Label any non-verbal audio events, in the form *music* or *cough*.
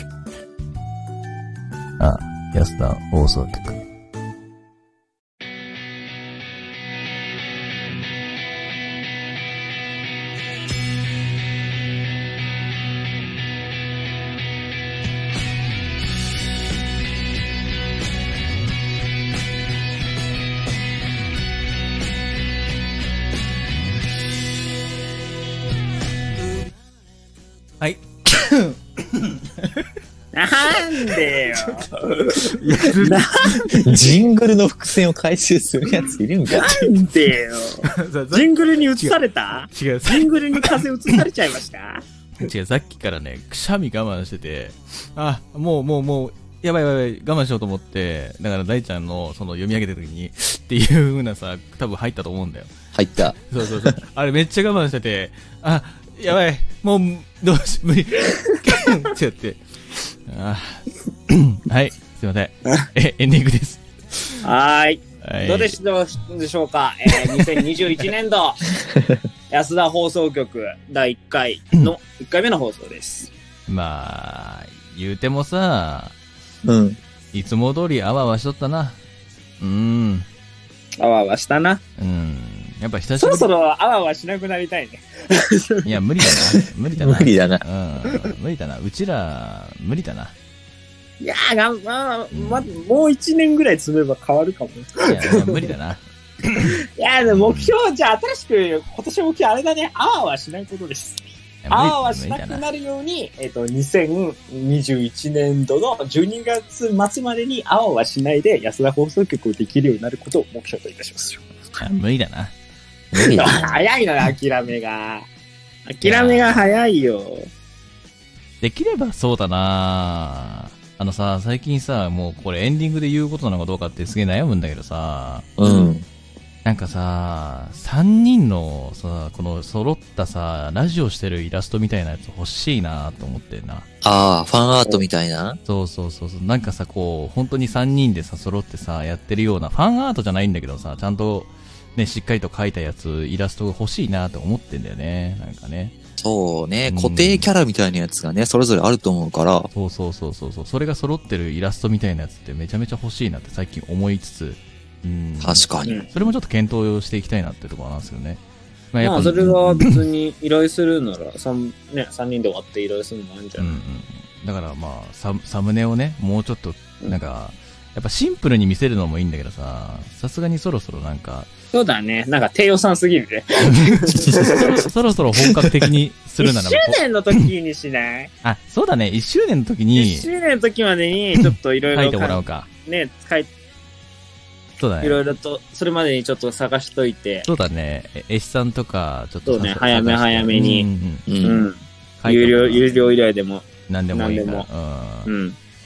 安田放送局。はい。な *laughs* んでよ。ジングルの伏線を回収するやついるんかなんでよ。ジングルに移された違う、ジングルに風移されちゃいました *laughs* 違う、さっきからね、くしゃみ我慢してて、あ、もうもうもう、やばいやばいやばい、我慢しようと思って、だから大ちゃんのその読み上げてる時に、っていう風なさ、多分入ったと思うんだよ。入った。そうそう *laughs* そう。あれめっちゃ我慢してて、あ、やばい、もう、どうし、無理。ってやって。あーはい、すいません。え、エンディングです。はーい。はい、どうでしたでしょうか、えー、2021年 *laughs* 度安田放送局第1回の1回目の放送です。まあ、言うてもさ、うん。いつも通りあわあわしとったな。うーん。あわあわしたな。うん。やっぱ久しそぶりろそろあわあわしなくなりたいね。いや、無理だな。無理だな。無理だな。うん。無理だな。うちら、無理だ *laughs* な。いやーがん、まあ、ま、もう1年ぐらい積めば変わるかも。いや、いや無理だな。いやーでも目標、じゃあ新しく、今年の目標あれだね、あわあわしないことです。いや無理あわあわし無な理くだなるように、えっ、と、2021年度の12月末までにあわあわしないで安田放送局をできるようになることを目標といたします。いや無理だな。無理だな。早いな、諦めが。諦めが早いよ。できればそうだなあのさ、最近さ、もうこれエンディングで言うことなのかどうかってすげえ悩むんだけどさ、うん。なんかさ、3人のさ、この揃ったさ、ラジオしてるイラストみたいなやつ欲しいなと思ってんな。ああ、ファンアートみたいなそうそうそうそう。なんかさ、こう、本当に3人でさ、揃ってさ、やってるような、ファンアートじゃないんだけどさ、ちゃんと、ね、しっかりと描いたやつ、イラストが欲しいなって思ってんだよね。なんかね。そうねう。ん固定キャラみたいなやつがね、それぞれあると思うから。そうそうそうそうそう。それが揃ってるイラストみたいなやつってめちゃめちゃ欲しいなって最近思いつつ、うん。確かに。それもちょっと検討していきたいなってところなんですよね。まあまあ、ぱそれは別に依頼するなら、三ね、3人で終わって依頼するのもあるんじゃうんうない、ん。だからまあサム、サムネをね、もうちょっと、なんか、やっぱシンプルに見せるのもいいんだけどさ、さすがにそろそろなんか、そうだね。なんか低予算すぎるね。そろそろそろ本格的にするなら1周年の時にしない *laughs* あ、そうだね、1周年の時 ?1 に周年の時までに、ちょっといろい書いてろも、らおうか。ね、書いそうだいね。ろいろと、それまでにちょっと探しといて、そうだね、え絵師さんとか、ちょっとそうねさ早め探して早めにうんうんう。うんん。書いて有もらお料、う有料依頼でも、何でもいいから。何うんう。ん。